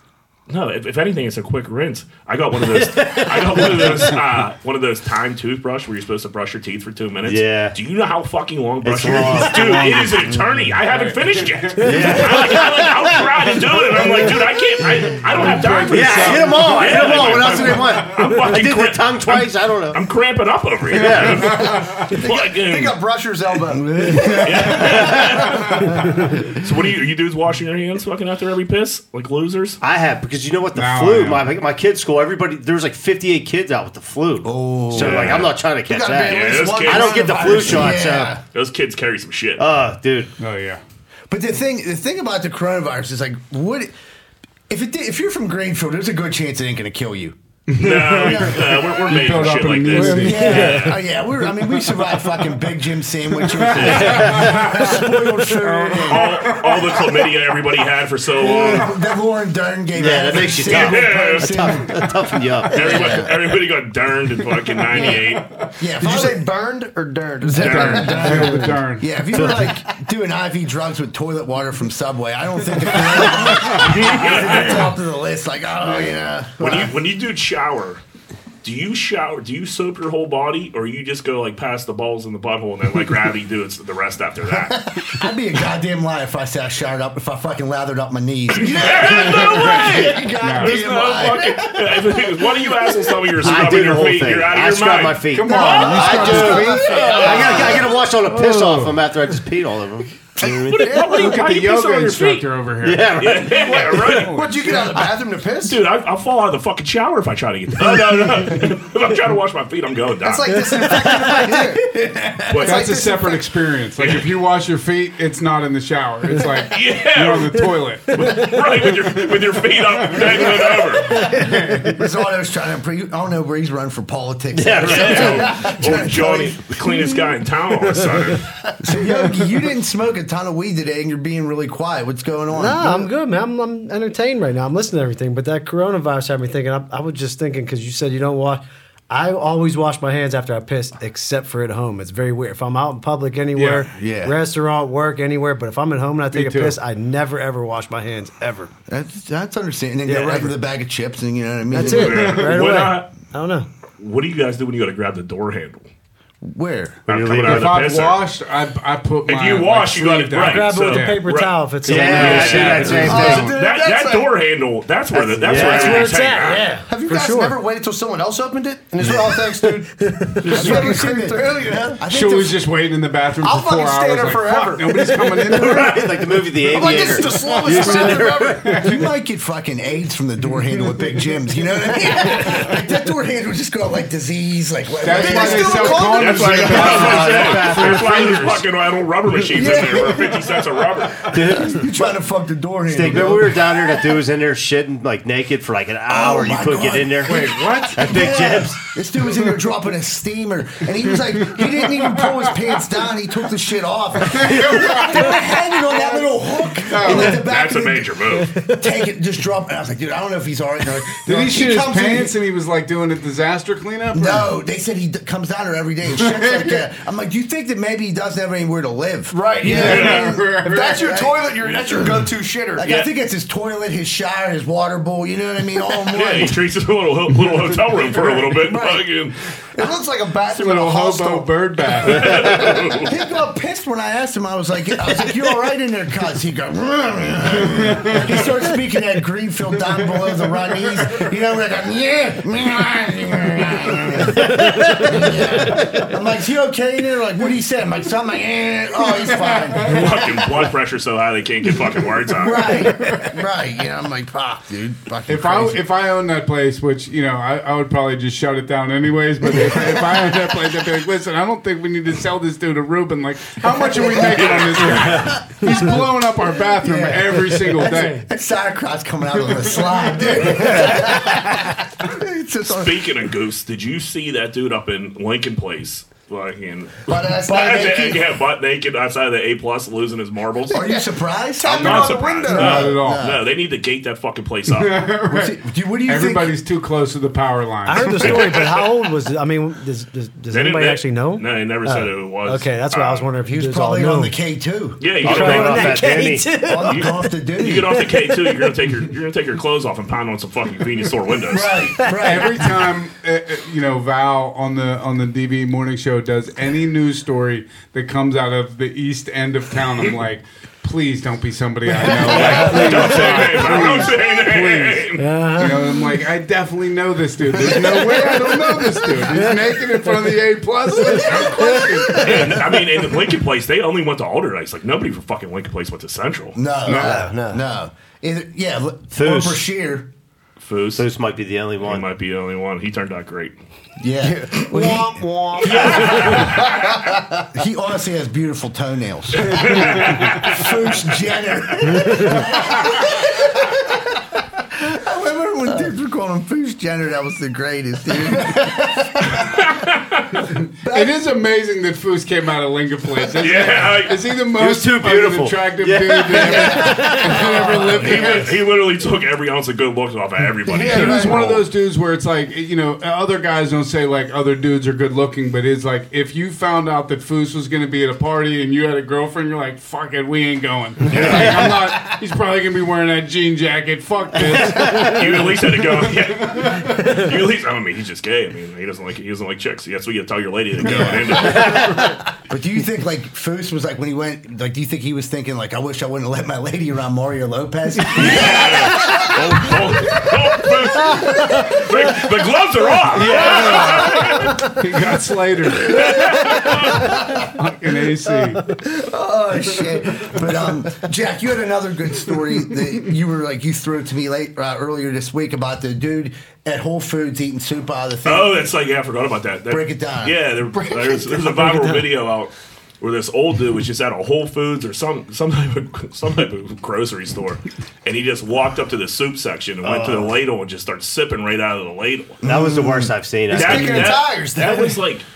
no, if, if anything, it's a quick rinse. I got one of those. I got one of those. Uh, one of those time toothbrush where you're supposed to brush your teeth for two minutes. Yeah. Do you know how fucking long brushing long. your teeth? Dude, it is an eternity. I haven't finished yet. Yeah. I like, I like, I'll try to do it, and I'm like, dude, I can't. I, I don't have time for this. Yeah, hit them all. I hit them all. What else do they want? I'm I fucking did the tongue twice. I don't know. I'm cramping up over here. Fucking- He got brusher's elbow. so what do you? Are you dudes washing your hands fucking after every piss like losers? I have because you know what the Now I flu. am. My my kids' school, everybody there was like 58 kids out with the flu. Oh, so like I'm not trying to catch that. at Yeah, least those one kids- I don't get the flu coronavirus. shot. Yeah. So, Those kids carry some shit. uh, dude, oh yeah. But the thing, the thing about the coronavirus is like, what if it did, if you're from Greenfield? There's a good chance it ain't gonna kill you. No, uh, we're, we're made build up shit an like immunity. this. Yeah, Oh, yeah. We're, I mean, we survived fucking Big Jim sandwiches, spoiled food, all, all the chlamydia everybody had for so long. that Lauren Dern gave Yeah, that makes you tough. Yeah, person. tough, toughen you up. Everybody, everybody got durned in fucking '98. Yeah, Did you say burned or durned? Durned. Feel the. Yeah, if you were like doing IV drugs with toilet water from Subway, I don't think the coronavirus is at the top of the list. Like, oh yeah, When you when you do shower, do you shower? Do you soap your whole body, or you just go like past the balls in the butthole and then like gravity do it the rest after that? I'd be a goddamn lie if I said I showered up if I fucking lathered up my knees. There's no way. Goddamn There's no lie. fucking. One of you assholes tell me you're I scrubbing do the your whole feet. thing. You're out of I your scrub mind. my feet. Come on, I do. Yeah. I gotta, I gotta wash all the piss oh. off them after I just peed all over them. What, what, what, Look how at the you piss yoga on your feet? instructor over here. Yeah, right. Yeah, right. What'd you get out of the bathroom to piss? Dude, I, I'll fall out of the fucking shower if I try to get. Oh, no, no, no. if I'm trying to wash my feet, I'm going down. That's like disinfectant right there. But- That's a separate experience. Like if you wash your feet, it's not in the shower. It's like Yeah. you're on the toilet. right with your with your feet up, dangling over. That's all I was trying to. Pre- I don't know where he's running for politics. Yeah, right. Oh, Johnny, the cleanest guy in town all of a sudden. So, Yogi, you didn't smoke a ton of weed today, and you're being really quiet. What's going on? No, I'm good, man. I'm, I'm entertained right now. I'm listening to everything. But that coronavirus had me thinking. I, I was just thinking because you said you don't wash. I always wash my hands after I piss, except for at home. It's very weird. If I'm out in public anywhere, Yeah, yeah. restaurant, work, anywhere, but if I'm at home and I take a too. piss, I never ever wash my hands ever. That's that's understanding. And Yeah, then right ever. to the bag of chips, and you know what I mean. That's it. Right What, away. I don't know. What do you guys do when you go to grab the door handle? Where? I'm you coming leave out If I've washed, I, I put my. If my you like, wash, you gotta- sleeve down. right. Grab it with so- a paper right. towel if it's Yeah, on I the do that same Oh, thing. dude, That, that's that like- door handle, that's where the, that's Yeah. where That's where everything's it's hanging at. out. Yeah, Have you for guys sure. never waited till someone else opened it? And it's oh, thanks, dude. I've never seen it through, you know? I think She was the- just waiting in the bathroom I'll for four fucking stand hours. there Like, forever. Fuck, nobody's coming in. there? Right, like the movie The I'm like, this is Aviator. the slowest bathroom ever. you might get fucking AIDS from the door handle with Big Jim's. You know what I mean? like that door handle would just go out like disease, like what- That's why they still sell call them- That's condoms why, in the that's bathroom. why there's fucking little rubber machines in there for 50 cents a rubber. you trying to fuck the door handle. Steak, remember we were down there, that dude was in there shitting like naked for like an oh hour. you couldn't God. get in there. Wait, what? At Big Jim's. This dude was in there dropping a steamer, and he was like, he didn't even pull his pants down. He took the shit off. they were hanging on that little hook. in like the back That's a major move. Take it, just drop it. I was like, dude, I don't know if he's all right. Like, Did no, he shoot his comes in- pants and he was like doing a disaster cleanup? or- No, they said he d- comes down there every day and like that. I'm like, do you think that maybe he doesn't have anywhere to live? Right, You know yeah. what I mean? If that's your Right? toilet, your that's your go-to shitter. Like, I think it's his toilet, his shower, his water bowl. You know what I mean? All in one. Yeah, he treats it a little little hotel room for a little bit. Right. Fucking, it looks like a bathroom in Little a hobo hostel. bird bath. He got pissed when I asked him. I was like, I was like, you all right in there, cuz? He go, he starts speaking that Greenfield down below the Ronnies. You know, like, yeah. I'm like, is he okay in there? Like, what do you say? I'm like, something like, eh. oh, he's fine. fucking blood pressure so high they can't get fucking words out. right, right. You know, I'm like, fuck, dude. Fucking If I crazy. if I owned that place, which you know I, I would probably just shut it down anyways. But if, if I owned that place, I'd be like, listen, I don't think we need to sell this dude to Reuben. Like, how much are we making on this guy? He's blowing up our bathroom every single day. that sauerkraut's coming out of the slide, dude. it's just on, Speaking of Goose, did you see that dude up in Lincoln Place? Fucking but butt not naked, naked. yeah, butt naked outside of the A plus, losing his marbles. Are you surprised? I'm not surprised. No, Not at all. No, they need to gate that fucking place up. What's it- do- what do you Everybody's too close to the power line. I heard the story, but how old was it? I mean, does, does, does They didn't- anybody they- actually know? No, they never said Oh. who it was. Okay, that's what I was Um, wondering if think? He was you all probably knew. on the K2. Yeah, you I'll get, go off, off that Denny. On the off the dude. you get off the K two, you're gonna take your you're gonna take your clothes off and pound on some fucking convenience store windows. Right, right. Every time uh, uh, you know Val on the on the DVE morning show does any news story that comes out of the east end of town, I'm like, please don't be somebody I know. Like, please, Don't say God, names. I don't say please. names. You uh-huh. know, I'm like, I definitely know this dude. There's no way I don't know this dude. He's naked in front of the A plus. There's no question. And, I mean, in the Lincoln Place, they only went to Alder Allderdice. Like nobody from fucking Lincoln Place went to Central. No, no, no. no. Either, yeah, l- or Foos. For sheer. Foos, This might be the only one. he one. might be the only one. He turned out great. Yeah. Well, he, he honestly has beautiful toenails. Foos Jenner. I remember when dudes were calling him Foos Jenner. That was the greatest, dude. It is amazing that Foos came out of Lincoln Place. Isn't Yeah, it? like- is he the was most too beautiful. attractive Yeah. dude that ever, ever lived He, here? he literally took every ounce of good looks off of everybody. Yeah, he was one of those dudes where it's like, you know, other guys don't say like other dudes are good looking, but it's like if you found out that Foos was going to be at a party and you had a girlfriend, you're like, fuck it, we ain't going. Like, I'm not. He's probably going to be wearing that jean jacket. Fuck this. You at least had to go. Yeah. You at least. I mean, he's just gay. I mean, he doesn't like he doesn't like chicks. That's what you tell your lady to go. into. But do you think like Foos was like when he went like do you think he was thinking like I wish I wouldn't have let my lady around Mario Lopez? Oh, oh, oh, the, the gloves are off. Yeah, he got Slater. Fucking AC. oh shit! But um, Jack, you had another good story that you were like you threw it to me late uh, earlier this week about the dude at Whole Foods eating soup out of the thing. Oh, that's like yeah, I forgot about that. That- Break it down. Yeah, there, there's, there's a viral video out where this old dude was just at a Whole Foods or some some type of some type of grocery store, and he just walked up to the soup section and went to the oh. ladle and just started sipping right out of the ladle. That was the worst I've seen. That, kicking that- tires, that was like